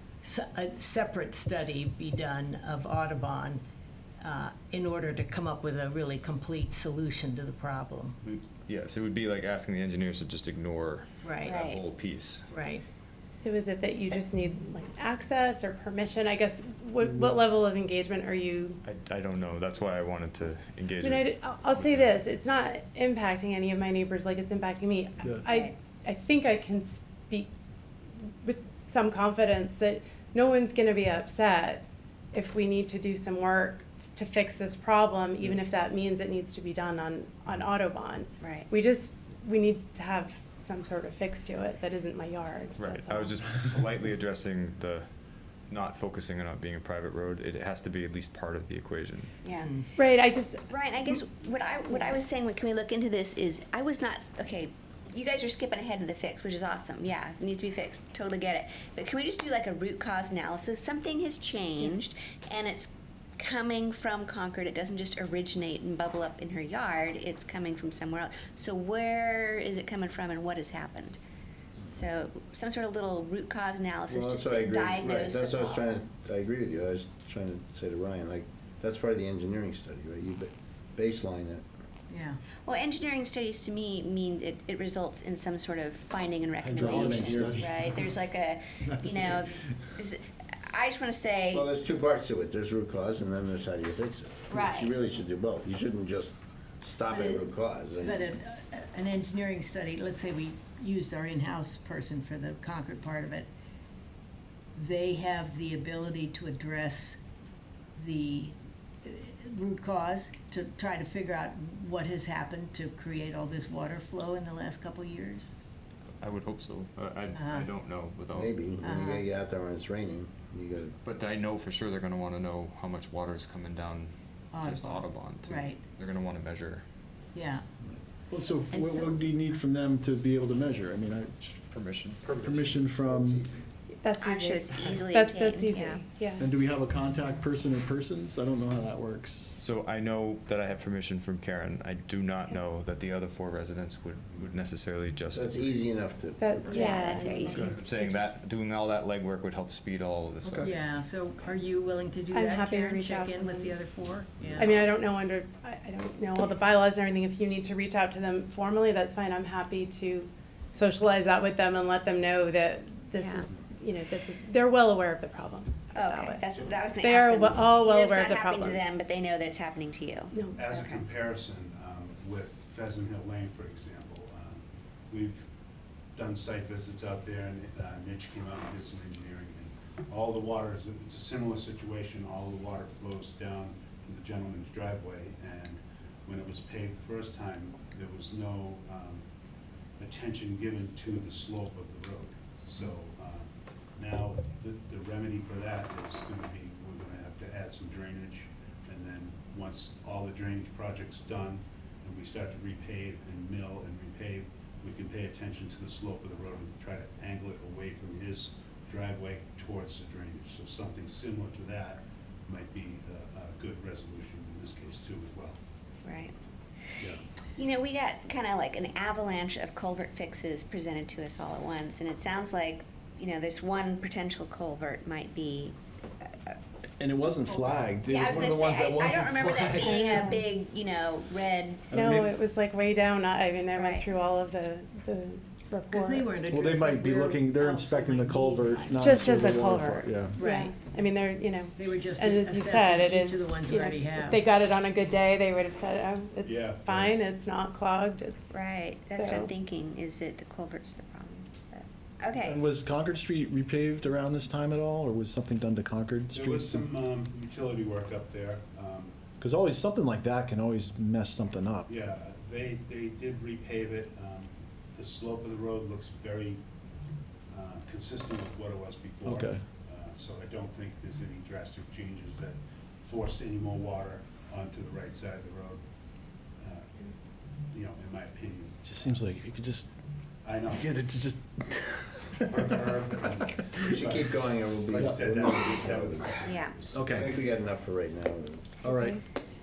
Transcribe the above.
s- a separate study be done of Audubon uh, in order to come up with a really complete solution to the problem, Yes, it would be like asking the engineers to just ignore that right? Right. whole piece. Right. So is it that you just need like access or permission? I guess, what, what Mm-hmm. level of engagement are you? I, I don't know, that's why I wanted to I engage mean, with. I, will I'll say this, it's not impacting any of my neighbors like it's impacting me. Yeah. I, I think I can speak with some confidence that no one's gonna be upset if we need to do some work to fix this problem, even if that means it needs to be done on, on Autobahn. Right. We just, we need to have some sort of fix to it that isn't my yard. Right, that's I all. was just politely addressing the, not focusing on it being a private road, it has to be at least part of the equation. Yeah. Hmm. Right, I just, Brian, I guess what I, what I was saying, what, can we look into this is, I was not, okay, you guys are skipping ahead of the fix, which is awesome, yeah, it needs to be fixed, totally get it. But can we just do like a root cause analysis? Something has changed, and it's coming from Concord, it doesn't just originate and bubble up in her yard, it's coming from somewhere else. So where is it coming from and what has happened? So, some sort of little root cause analysis, Well, just that's what I to agree, right, diagnose the that's what I was trying problem. to, I agree with you, I was trying to say to Ryan, like, that's part of the engineering study, right? You ba- baseline it. Yeah. Well, engineering studies to me mean it, it results in some sort of finding and Hydraulic recommendation, study. right? There's like a, you know, is, I just wanna say, Well, there's two parts to it, there's root cause and then there's how do you fix it. Right. You really should do both, you shouldn't just stop But at it- root cause. I- But an, an engineering study, let's say we used our in-house person for the Concord part of it, they have the ability to address the uh, root cause, to try to figure out what has happened to create all this water flow in the last couple of years? I would hope so, I- I, I Uh-huh. don't know without. Maybe, when Uh-huh. you gotta get out there when it's raining, you gotta, But I know for sure they're gonna wanna know how much water is coming down just Audubon. Audubon too. Right. They're gonna wanna measure Yeah, Well, so f- And what, so- what do you need from them to be able to measure? I mean, I, permission. permission from, that's easy. I'm sure it's easily That's, that's obtained, easy, yeah. yeah. and do we have a contact person or persons? I don't know how that works. So I know that I have permission from Karen, I do not know that the other four residents would, would necessarily just. that's agree. easy enough to. That, yeah. Yeah, that's very easy. Okay. I'm saying that, doing all that legwork would help speed all of this up. Okay. yeah, so are you willing to do I'm that, happy to Karen, reach out check to in with them. the other four? I mean, I don't know under, I, I don't know all the bylaws and everything. If you need to reach out to them formally, that's fine. I'm happy to socialize that with them and let them know that this Yeah. Oh, is, you know, this is, they're well aware of the problem. Put it that Okay, way. that's, that was gonna ask them. They are well- all well It's aware of not the happening to problem. them, but they know that it's happening to you. No. As a Okay. comparison, um, with Pheasant Hill Lane, for example, um, we've done site visits out there, and uh, Mitch came out and did some engineering, and all the water is, it's a similar situation, all the water flows down from the gentleman's driveway, and when it was paved the first time, there was no um, attention given to the slope of the road. So um, now, the the remedy for that is going to be, we're going to have to add some drainage, and then, once all the drainage project's done, and we start to repave and mill and repave, we can pay attention to the slope of the road and try to angle it away from his driveway towards the drainage. So something similar to that might be a- a good resolution in this case too as well. Right. Yeah. You know, we got kind of like an avalanche of culvert fixes presented to us all at once, and it sounds like, you know, this one potential culvert might be And it wasn't flagged. It Yeah, I was was one gonna of the ones say, that I, I wasn't don't remember that flagged. being a big, you know, red. I mean, No, they- it was like way down. I I mean, I went Right. through all of the, the report. Because they weren't Well, they addressing might be where looking, they're else inspecting the might be. Um, culvert, not Just as necessarily the water culvert. flow. Yeah. Yeah. Right. I mean, they're, you know. They were just And as you said, it assessing is. each of the ones we you know, already if have. They got it on a good day, they would have said, oh, Yeah. it's fine, it's not clogged, it's. Right, that's what I'm So- thinking, is that the culvert's the problem. but- And Okay, was Concord Street repaved around this time at all, or was something done to Concord Street? There was some um, utility work up there. um, Because always, something like that can always mess something up. Yeah, they, they did repave it. Um, The slope of the road looks very uh, consistent with what it was before. Okay. Uh, So I don't think there's any drastic changes that forced any more water onto the right side of the road, uh, you know, in my opinion. Just seems like you could just I know. get it to just. You should keep going, it will be. Like I said, that would be, that would be. yeah, I think Okay, we got enough for right now. all right.